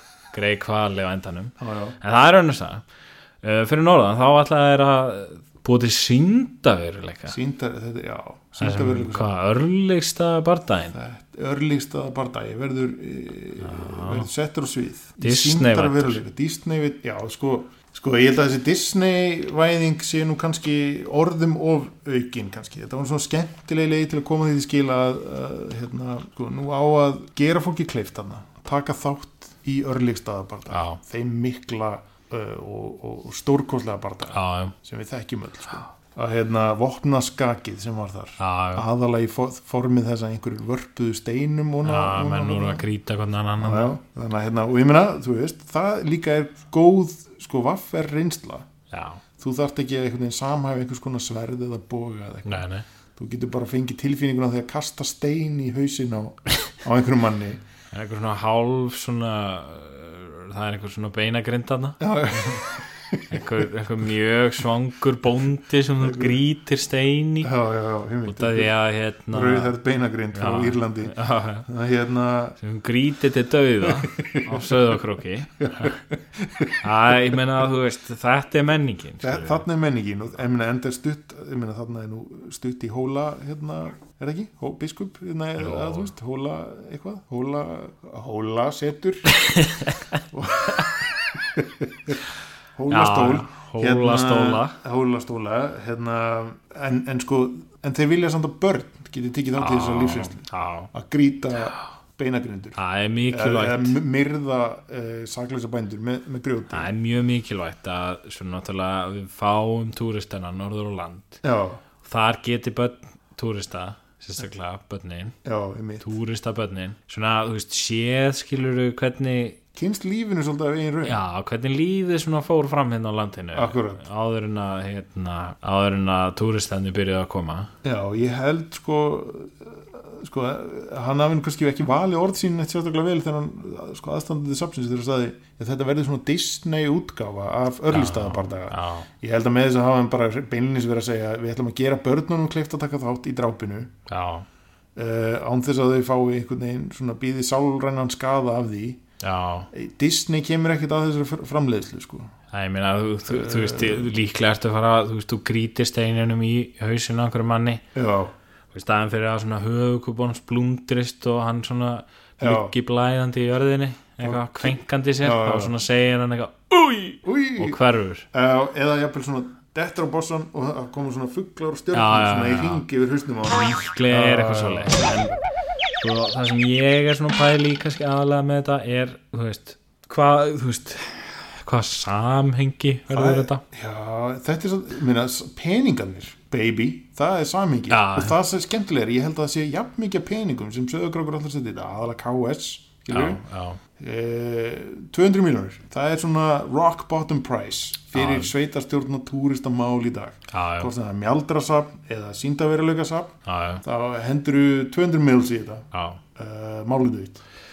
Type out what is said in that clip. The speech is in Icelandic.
grei kvali á endanum Já, já. en það er önnur það uh, fyrir norðan þá alltaf er að búið til síndaveruleika Sýndar, þetta, já, Það sem, sýndarveruleika hvað, örlegsta bardaginn örlíksta bardagi verður, e, verður settur á svið Disney væddur. sýndarveruleika Disney við, já, sko, sko ég held að þessi Disney væðing sé nú kannski orðum of aukin kannski, þetta var svona skemmtileg leið til að koma því til skila að, að hérna, sko, nú á að gera fólki kleift hana, taka þátt í örlíkstaða Já. bardaga þeim mikla uh, og, og, og stórkoslega bardaga já, já, sem við þekkjum öll sko. að hérna vopna skakið sem var þar já, já, aðalega í fo- formið þess að einhverjur vörpuðu steinum og já menn nú eru að grýta hvernig annan já, þannig að hérna, og ég meina, þú veist það líka er góð, sko, vaffer reynsla, já, þú þarft ekki að einhvern veginn samhæfa einhvers konar sverð eða boga eða eitthvað, nei, nei þú getur bara að fengi tilfýninguna þegar að kasta stein í hausin á, á einhverjum manni einhver svona hálf svona uh, það er einhver svona beinagrind þarna já, einhver, einhver mjög svangur bóndi sem þú grítir stein í já, já, út af því heimild að hérna rauðhært beinagrind frá Já. Írlandi Já, já. þannig að hérna, sem hún grítið til dauða á söðakróki það, ég meina að þú veist þetta er menningin þa- þarna er menningin og ég meina, enda er stutt ég meina, þarna er nú stutt í hóla hérna, er það ekki, Hó, biskup hérna, er, Jó. að, þú veist, hóla eitthvað hóla, hóla setur hóla stól Hérna, Já, hólastóla. hóla stóla hérna, en, en sko en þeir vilja samt að börn geti tekið þátt í þessar lífsreynslu já, að grýta beinagrindur það er eða mikilvægt eða myrða uh, sakleisa bændur með, með grjóti það er mjög mikilvægt að svona náttúrulega við fáum túristana norður og land já, þar geti börn túrista sérstaklega börnin, já, ég mitt túrista börnin svona, þú veist, séð skilur hvernig kynst lífinu svolítið af einn raun Já, hvernig lífið svona fór fram hérna á landinu Akkúrat. áður en að, hérna, áður en að túristandi byrjuði að koma Já, ég held sko sko, hann hafði nú kannski ekki valið orð sín eitt sérstaklega vel þegar hann sko aðstandandi sapsins þegar hann sagði að þetta verði svona Disney útgáfa af örlistadabardaga. Já, Ég held að með þess að hafa hann bara beinlinis verið að segja við ætlum að gera börnunum kleift að taka þátt í drápinu já, uh, án þess að þau fái einhvern veginn svona býði sálrænan skaða af því já Disney kemur ekkert að þessari fr- framleiðslu sko. Það ég meina, þú, þú, þú veist, ég- líklega ertu að fara þú veist, þú grítir steininum í hausinu á einhverju manni, Já, þú veist, aðeins fyrir að svona höfukubóns blúndrist og hann svona Já. liggi blæðandi í jörðinni eitthvað kvenkandi sér Já, já, já. og svona segir hann eitthvað Új! új og hverfur Já, Eh, eða jafnvel svona dettur á bossan og það komur svona fugglar og stjörnum Já, já, svona í já. ringi yfir hausnum á hann líklega er eitthvað svo leið en sko, það sem ég er svona pæli kannski aðalega með þetta er þú veist, hvað þú veist, hvað samhengi verður þetta Já, þetta er svo, minna, peningarnir baby, það er samhengi Já. og það sem er skemmtilegur, ég held að það sé jafn mikið af peningum sem söðugrákur allar setja í þetta aðalega KS, já, skilur já, eh, 200 miljonir, það er svona rock bottom price fyrir sveitarstjórn og túristamál í dag Já, já. hvort sem það er mjaldrasafn eða síndaveruleikasafn já, já, þá henduru 200 mils í þetta já. uh, málið þitt